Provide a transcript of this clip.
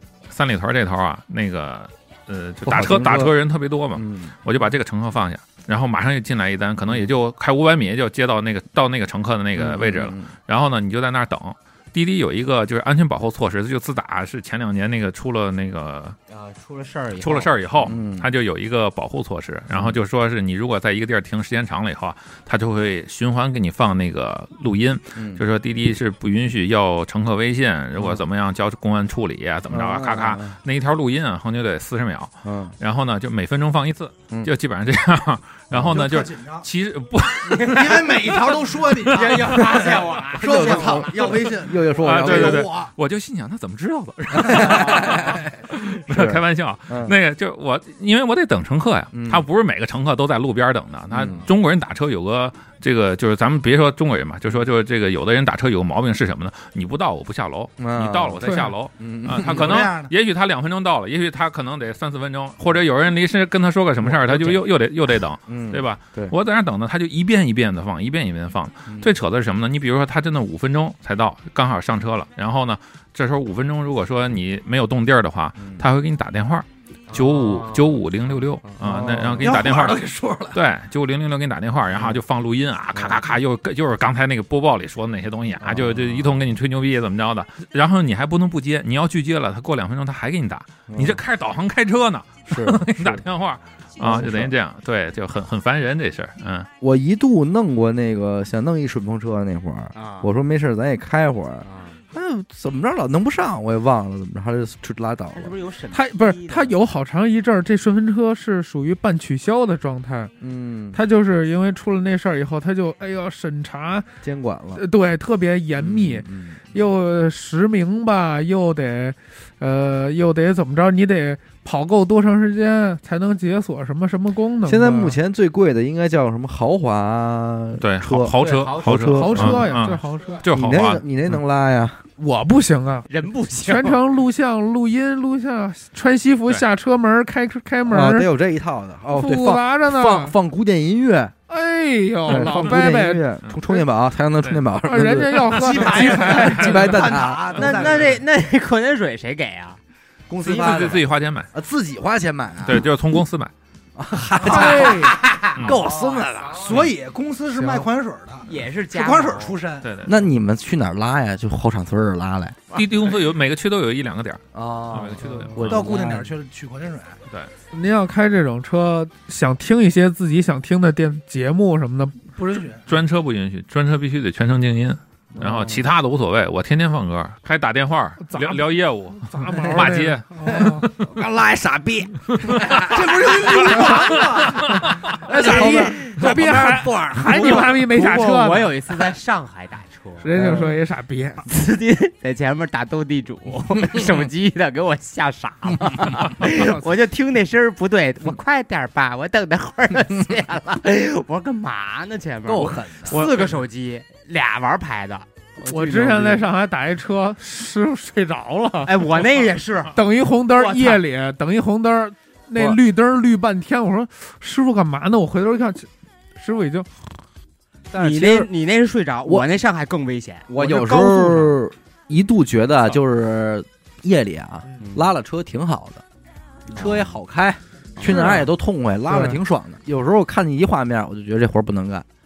三里屯儿这头啊，那个呃，就不好打车停车打车人特别多嘛，嗯，我就把这个乘客放下，然后马上就进来一单，可能也就开五百米就接到那个到那个乘客的那个位置了。嗯，然后呢，你就在那儿等。滴滴有一个就是安全保护措施，就自打是前两年那个出了那个啊，出了事儿以后出了事儿以后嗯，它就有一个保护措施，然后就说是你如果在一个地儿停时间长了以后啊，它就会循环给你放那个录音，嗯就说滴滴是不允许要乘客微信，如果怎么样交公安处理啊，怎么着哦啊，咔咔，，那一条录音啊，横就得四十秒，嗯然后呢就每分钟放一次嗯，就基本上这 样，然后呢就就特紧张，其实不因为每一条都说你，要要发现我了，说我操，要微信，又又说 我啊要对对微对有我我就心想，他怎么 知道的？是开玩笑，嗯那个就我，因为我得等乘客呀嗯，他不是每个乘客都在路边等的。那嗯中国人打车有个这个，就是咱们别说中国人嘛，就说就是这个有的人打车有个毛病是什么呢？你不到我不下楼，啊你到了我再下楼。嗯啊，他可有这样能的也许他两分钟到了，也许他可能得三四分钟，或者有人临时跟他说个什么事儿，他就又又得又得等，嗯，对吧？吧？对嗯我在那儿等呢，他就一遍一遍的放，一遍一遍的放。最扯的是什么呢？你比如说，他真的五分钟才到，刚好上车了，然后呢，这时候五分钟，如果说你没有动地儿的话，嗯他会给你打电话，九五九五零六六啊，那然后给你打电话要，都给说了，对，九五零零六给你打电话，然后就放录音啊，咔咔咔，又就是刚才那个播报里说的那些东西啊，就就一通给你吹牛逼怎么着的，然后你还不能不接，你要拒接了，他过两分钟他还给你打，你这开着导航开车呢，嗯是给 你打电话啊，就等于这样，对，就很很烦人这事儿，嗯，我一度弄过那个想弄一顺风车那会儿，啊，我说没事儿咱也开会儿，啊哎呦怎么着老弄不上，我也忘了怎么着，他就就拉倒他是了不。是有审批他不是他有好长一阵儿，这顺风车是属于半取消的状态。嗯，他就是因为出了那事儿以后，他就哎呦审查，监管了，呃对，特别严密，嗯，又实名吧，又得，呃，又得怎么着？你得跑够多长时间才能解锁什么什么功能？啊现啊在目。前最贵的应该叫什么豪华？对，车豪豪对车豪豪车豪车呀，这嗯嗯是豪车，就是你豪那华嗯个，你那能拉呀？我不行啊！人不行，全程录像、录音、录像，穿西服对下车门、开开门，啊，得有这一套的哦。对，复放杂着呢。放放古典音乐，哎呦，对老哦放古伯典音伯，乐，嗯哦充充电宝，太阳能充电宝，啊人家要喝鸡排鸡排， 鸡排蛋挞，啊蛋挞，那那这那这矿泉水谁给啊？公司自己发自的己自己花钱买，啊，自己花钱买啊，对，就是从公司买，嗯哎够我孙子的。所以公司是卖矿泉水的，也是是加矿泉水出身，对对。那你们去哪儿拉呀？就后场村儿拉来滴滴公司有每个区都有一两个点儿，啊每个区都有。嗯我到固定点儿去取矿泉水。您要开这种车，想听一些自己想听的电节目什么的，不允许，专车不允许，专车必须得全程静音，然后其他的无所谓。我天天放歌，还打电话咋聊聊业务，杂毛那个骂街。哦刚拉一傻逼，这不是有一流氓吗？哎，傻逼，傻逼还不玩，还你妈逼没下不车过我呢，有一次在上海打 车，人家就说一傻逼，司机 在前面打斗地主， 手机的给我吓傻 了， 我就听那声儿不对，我快点儿吧，我等那会儿就卸 了。我说干嘛呢？前面够我狠我四个手机，俩玩牌的。我之前在上上，海打一车，师傅睡着了，哎，我那个也是， 等一红灯我儿，操夜里等一红灯儿，那我绿灯儿绿半天，我说师傅干嘛呢？我回头一看，师傅已经 但是你其那实你那是睡着，我我那上海更危险。我是有时高速上候一度觉得啊就是夜里啊，拉了车挺好的，车也好开，嗯去哪儿也都痛快，拉了挺爽的。有时候看见一画面，我就觉得这活儿不能干，